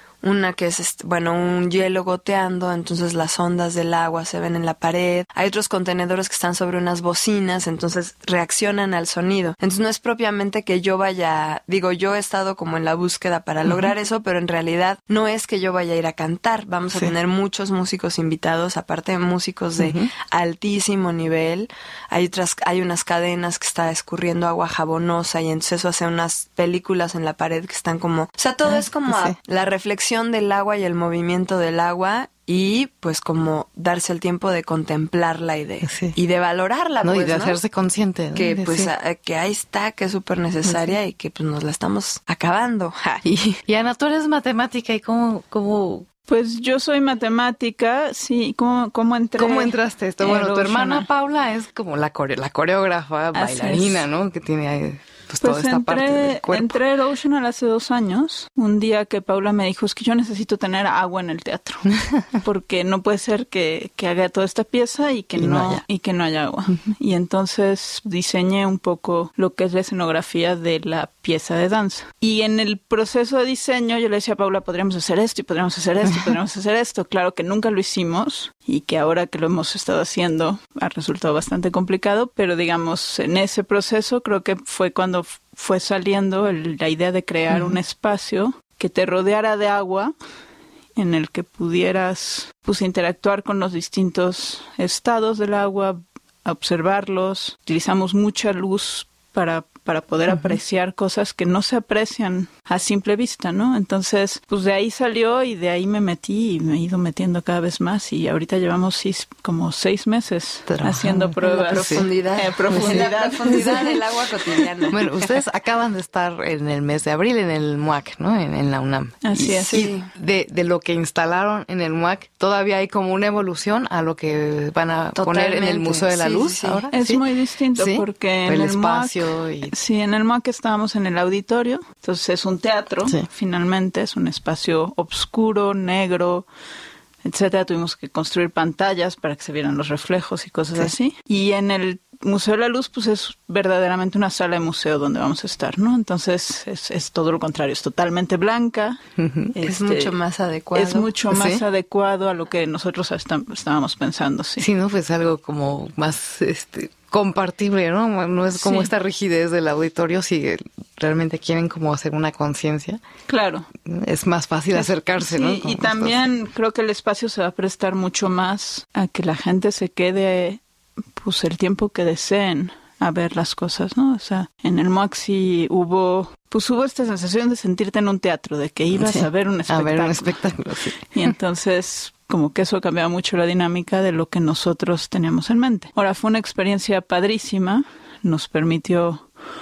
una que es, bueno, un hielo goteando, entonces las ondas del agua se ven en la pared. Hay otros contenedores que están sobre unas bocinas, entonces reaccionan al sonido. Entonces no es propiamente que yo vaya, digo, yo he estado como en la búsqueda para lograr uh -huh. eso, pero en realidad no es que yo vaya a ir a cantar. Vamos a tener muchos músicos invitados, aparte de músicos de uh -huh. altísimo nivel. Hay otras, hay unas cadenas que está escurriendo agua jabonosa y entonces eso hace unas películas en la pared que están como, o sea, todo ah, es como sí. la reflexión del agua y el movimiento del agua y pues como darse el tiempo de contemplarla y de, sí. y de valorarla. No, pues, y de ¿no? hacerse consciente. ¿no? Que pues a, que ahí está, que es súper necesaria sí. y que pues nos la estamos acabando. Y, y Ana, tú eres matemática y cómo, cómo, pues yo soy matemática, sí. ¿Cómo, cómo entré? ¿Cómo entraste esto? Bueno, tu hermana Paula es como la, core la coreógrafa, bailarina, ¿no? Que tiene pues, toda esta entré, parte del cuerpo. entré Erosional hace dos años. Un día que Paula me dijo, es que yo necesito tener agua en el teatro. porque no puede ser que, que, haga toda esta pieza y que, y no, y que no haya agua. Uh -huh. Y entonces diseñé un poco lo que es la escenografía de la pieza de danza. Y en el proceso de diseño yo le decía a Paula, podríamos hacer esto y podríamos hacer esto y podríamos hacer esto. Claro que nunca lo hicimos y que ahora que lo hemos estado haciendo ha resultado bastante complicado, pero digamos, en ese proceso creo que fue cuando fue saliendo el, la idea de crear uh -huh. un espacio que te rodeara de agua en el que pudieras pues interactuar con los distintos estados del agua, observarlos. Utilizamos mucha luz para para poder uh -huh. apreciar cosas que no se aprecian a simple vista, ¿no? Entonces, pues de ahí salió y de ahí me metí y me he ido metiendo cada vez más y ahorita llevamos seis, como seis meses Trabajando. haciendo pruebas. En la profundidad. Eh, profundidad. En la profundidad del agua cotidiana. Bueno, ustedes acaban de estar en el mes de abril en el MUAC, ¿no? En, en la UNAM. Así y, es. Sí. De, de, lo que instalaron en el MUAC, todavía hay como una evolución a lo que van a Totalmente. poner en el Museo de la sí, Luz sí, ahora. Es muy distinto porque el, en el espacio MUAC, y... Sí, en el MUAC estábamos en el auditorio, entonces es un teatro, sí. finalmente es un espacio oscuro, negro, etcétera. Tuvimos que construir pantallas para que se vieran los reflejos y cosas sí. así. Y en el Museo de la Luz, pues es verdaderamente una sala de museo donde vamos a estar, ¿no? Entonces es, es todo lo contrario, es totalmente blanca. es este, mucho más adecuado. Es mucho más adecuado a lo que nosotros estábamos pensando, sí. Sí, ¿no? Pues algo como más, este, compartible, ¿no? No es como esta rigidez del auditorio si realmente quieren como hacer una conciencia. Claro. Es más fácil acercarse, ¿no? y también creo que el espacio se va a prestar mucho más a que la gente se quede pues el tiempo que deseen a ver las cosas, ¿no? O sea, en el Moxie hubo, pues hubo esta sensación de sentirte en un teatro, de que ibas a ver un espectáculo. A ver un espectáculo, sí. Y entonces como que eso cambiaba mucho la dinámica de lo que nosotros teníamos en mente. Ahora fue una experiencia padrísima, nos permitió